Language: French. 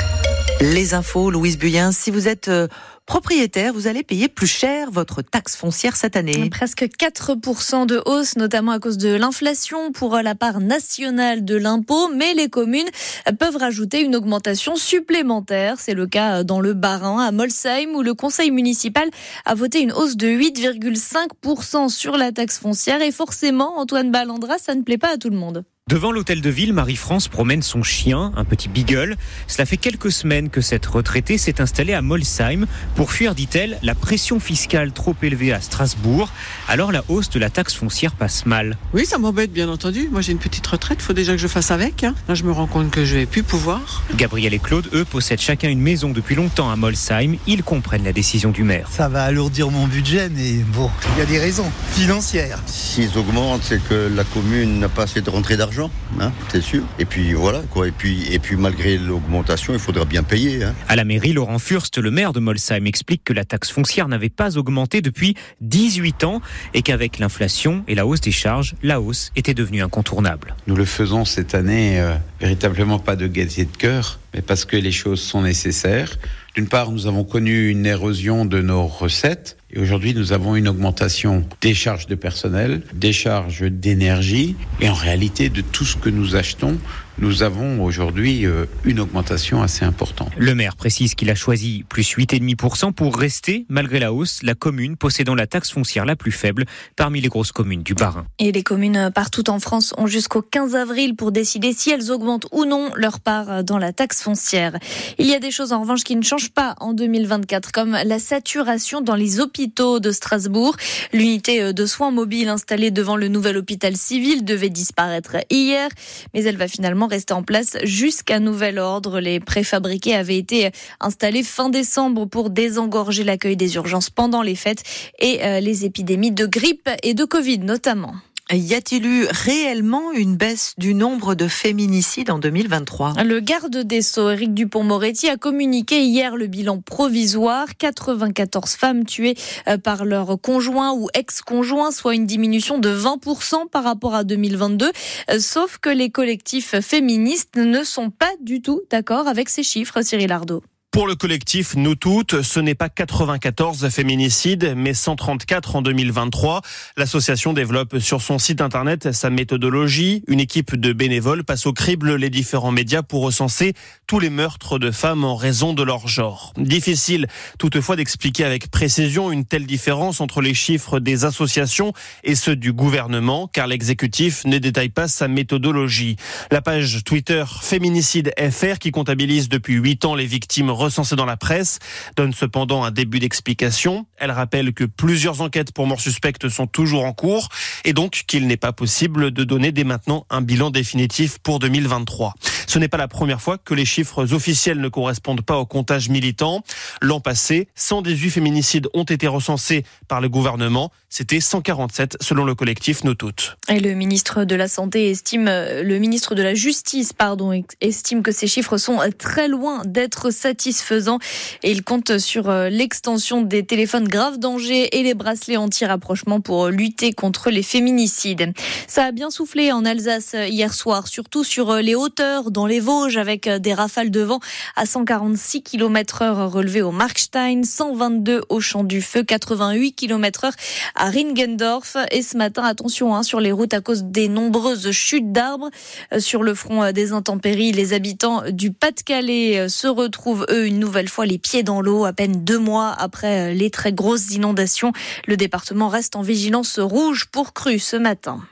Les infos, Louise Buyen, si vous êtes euh, propriétaire, vous allez payer plus cher votre taxe foncière cette année. Presque 4% de hausse, notamment à cause de l'inflation pour la part nationale de l'impôt, mais les communes peuvent rajouter une augmentation supplémentaire. C'est le cas dans le Bas-Rhin, à Molsheim, où le conseil municipal a voté une hausse de 8,5% sur la taxe foncière. Et forcément, Antoine Ballandra, ça ne plaît pas à tout le monde. Devant l'hôtel de ville, Marie-France promène son chien, un petit beagle. Cela fait quelques semaines que cette retraitée s'est installée à Molsheim pour fuir, dit-elle, la pression fiscale trop élevée à Strasbourg. Alors la hausse de la taxe foncière passe mal. Oui, ça m'embête bien entendu. Moi j'ai une petite retraite, il faut déjà que je fasse avec. Hein. Là je me rends compte que je vais plus pouvoir. Gabriel et Claude, eux, possèdent chacun une maison depuis longtemps à Molsheim. Ils comprennent la décision du maire. Ça va alourdir mon budget, mais bon, il y a des raisons financières. S'ils augmentent, c'est que la commune n'a pas assez de rentrée d'argent. Hein, c'est sûr. Et puis voilà quoi. Et puis et puis malgré l'augmentation, il faudra bien payer. Hein. À la mairie, Laurent Furst, le maire de Molsheim, explique que la taxe foncière n'avait pas augmenté depuis 18 ans et qu'avec l'inflation et la hausse des charges, la hausse était devenue incontournable. Nous le faisons cette année euh, véritablement pas de gaieté de cœur, mais parce que les choses sont nécessaires. D'une part, nous avons connu une érosion de nos recettes et aujourd'hui, nous avons une augmentation des charges de personnel, des charges d'énergie et en réalité de tout ce que nous achetons nous avons aujourd'hui euh, une augmentation assez importante. Le maire précise qu'il a choisi plus 8,5% pour rester, malgré la hausse, la commune possédant la taxe foncière la plus faible parmi les grosses communes du Bas-Rhin. Et les communes partout en France ont jusqu'au 15 avril pour décider si elles augmentent ou non leur part dans la taxe foncière. Il y a des choses en revanche qui ne changent pas en 2024, comme la saturation dans les hôpitaux de Strasbourg. L'unité de soins mobiles installée devant le nouvel hôpital civil devait disparaître hier, mais elle va finalement rester en place jusqu'à nouvel ordre. Les préfabriqués avaient été installés fin décembre pour désengorger l'accueil des urgences pendant les fêtes et euh, les épidémies de grippe et de Covid notamment. Y a-t-il eu réellement une baisse du nombre de féminicides en 2023 Le garde des Sceaux, Éric Dupont-Moretti, a communiqué hier le bilan provisoire. 94 femmes tuées euh, par leur conjoint ou ex-conjoint, soit une diminution de 20% par rapport à 2022. Euh, sauf que les collectifs féministes ne sont pas du tout d'accord avec ces chiffres, Cyril Ardo. Pour le collectif Nous Toutes, ce n'est pas 94 féminicides, mais 134 en 2023. L'association développe sur son site internet sa méthodologie. Une équipe de bénévoles passe au crible les différents médias pour recenser tous les meurtres de femmes en raison de leur genre. Difficile toutefois d'expliquer avec précision une telle différence entre les chiffres des associations et ceux du gouvernement, car l'exécutif ne détaille pas sa méthodologie. La page Twitter Féminicide FR, qui comptabilise depuis 8 ans les victimes recensée dans la presse, donne cependant un début d'explication. Elle rappelle que plusieurs enquêtes pour mort suspecte sont toujours en cours et donc qu'il n'est pas possible de donner dès maintenant un bilan définitif pour 2023. Ce n'est pas la première fois que les chiffres officiels ne correspondent pas au comptage militant. L'an passé, 118 féminicides ont été recensés par le gouvernement. C'était 147 selon le collectif Nos Toutes. Et le ministre de la Santé estime, le ministre de la Justice, pardon, estime que ces chiffres sont très loin d'être satisfaisants et il compte sur euh, l'extension des téléphones grave danger et les bracelets anti-rapprochement pour lutter contre les féminicides. Ça a bien soufflé en Alsace hier soir, surtout sur euh, les hauteurs dans les Vosges avec euh, des rafales de vent à 146 km heure relevées au Markstein, 122 au Champ du Feu, 88 km heure à Ringendorf. Et ce matin, attention hein, sur les routes à cause des nombreuses chutes d'arbres. Sur le front des intempéries, les habitants du Pas-de-Calais se retrouvent eux une nouvelle fois les pieds dans l'eau à peine deux mois après les très grosses inondations. Le département reste en vigilance rouge pour crue ce matin.